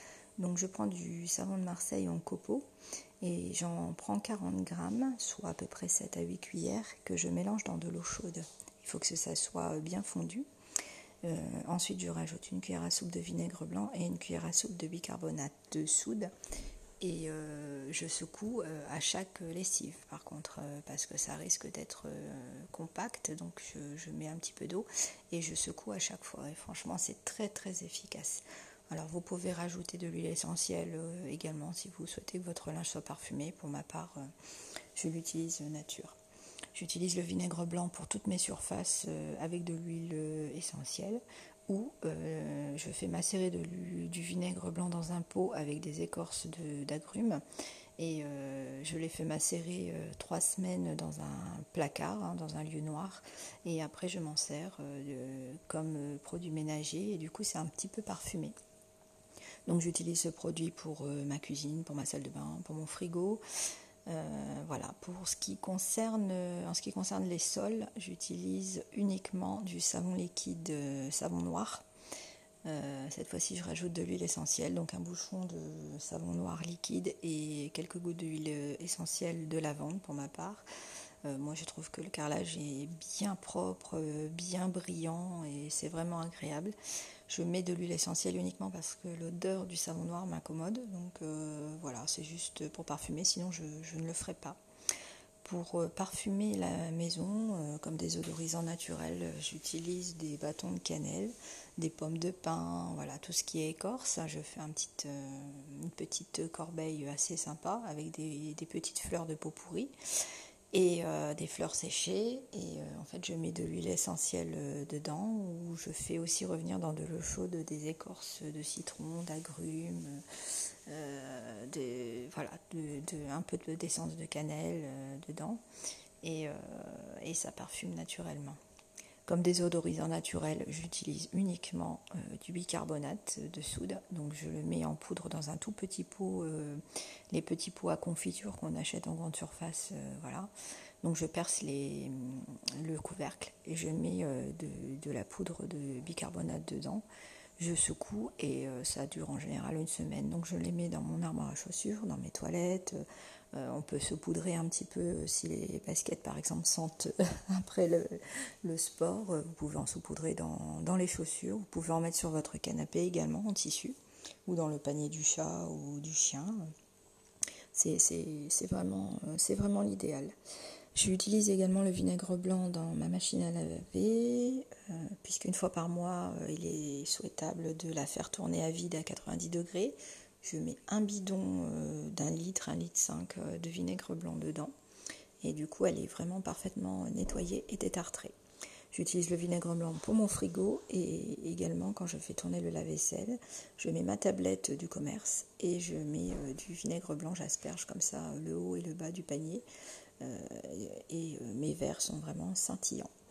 Donc je prends du savon de Marseille en copeaux et j'en prends 40 grammes, soit à peu près 7 à 8 cuillères, que je mélange dans de l'eau chaude. Il faut que ça soit bien fondu. Euh, ensuite, je rajoute une cuillère à soupe de vinaigre blanc et une cuillère à soupe de bicarbonate de soude. Et euh, je secoue euh, à chaque lessive, par contre, parce que ça risque d'être compact. Donc, je, je, mets un petit peu d'eau et je secoue à chaque fois. Et franchement, c'est très très efficace. Alors, vous pouvez rajouter de l'huile essentielle également si vous souhaitez que votre linge soit parfumé. Pour ma part, je l'utilise nature. J'utilise le vinaigre blanc pour toutes mes surfaces euh, avec de l'huile euh, essentielle ou euh, je fais macérer du vinaigre blanc dans un pot avec des écorces d'agrumes et je les fais macérer trois semaines dans un placard, hein, dans un lieu noir et après je m'en sers comme produit ménager et du coup c'est un petit peu parfumé. Donc j'utilise ce produit pour ma cuisine, pour ma salle de bain, pour mon frigo. Euh, voilà, pour ce qui concerne, en ce qui concerne les sols, j'utilise uniquement du savon liquide, euh, savon noir. Euh, cette fois-ci, je rajoute de l'huile essentielle, donc un bouchon de savon noir liquide et quelques gouttes d'huile essentielle de lavande pour ma part. Moi, je trouve que le carrelage est bien propre, bien brillant et c'est vraiment agréable. Je mets de l'huile essentielle uniquement parce que l'odeur du savon noir m'incommode. Donc euh, voilà, c'est juste pour parfumer, sinon je, ne le ferai pas. Pour euh, parfumer la maison, euh, comme des odorisants naturels, j'utilise des bâtons de cannelle, des pommes de pin, voilà, tout ce qui est écorce. Je fais une petite corbeille assez sympa avec des, des petites fleurs de peau pourrie et euh, des fleurs séchées. Et euh, en fait, je mets de l'huile essentielle euh, dedans, où je fais aussi revenir dans de l'eau chaude des écorces de citron, d'agrumes, voilà, un peu d'essence de cannelle dedans. Et, et ça parfume naturellement. Comme désodorisant naturel, j'utilise uniquement euh, du bicarbonate de soude. Donc je le mets en poudre dans un tout petit pot, euh, les petits pots à confiture qu'on achète en grande surface. Euh, voilà. Donc je perce le couvercle et je mets de, la poudre de bicarbonate dedans. Je secoue et ça dure en général une semaine. Donc je les mets dans mon armoire à chaussures, dans mes toilettes euh, on peut se poudrer un petit peu si les baskets par exemple sentent après le, sport. Vous pouvez en saupoudrer dans, les chaussures. Vous pouvez en mettre sur votre canapé également en tissu ou dans le panier du chat ou du chien. C'est vraiment, l'idéal. J'utilise également le vinaigre blanc dans ma machine à laver, euh, puisqu'une fois par mois, euh, il est souhaitable de la faire tourner à vide à 90 degrés je mets un bidon euh, d'un litre, un litre 5 euh, de vinaigre blanc dedans. Et du coup, elle est vraiment parfaitement nettoyée et détartrée. J'utilise le vinaigre blanc pour mon frigo et également quand je fais tourner le lave-vaisselle, je mets ma tablette du commerce et je mets euh, du vinaigre blanc, j'asperge comme ça le haut et le bas du panier et mes verres sont vraiment scintillants.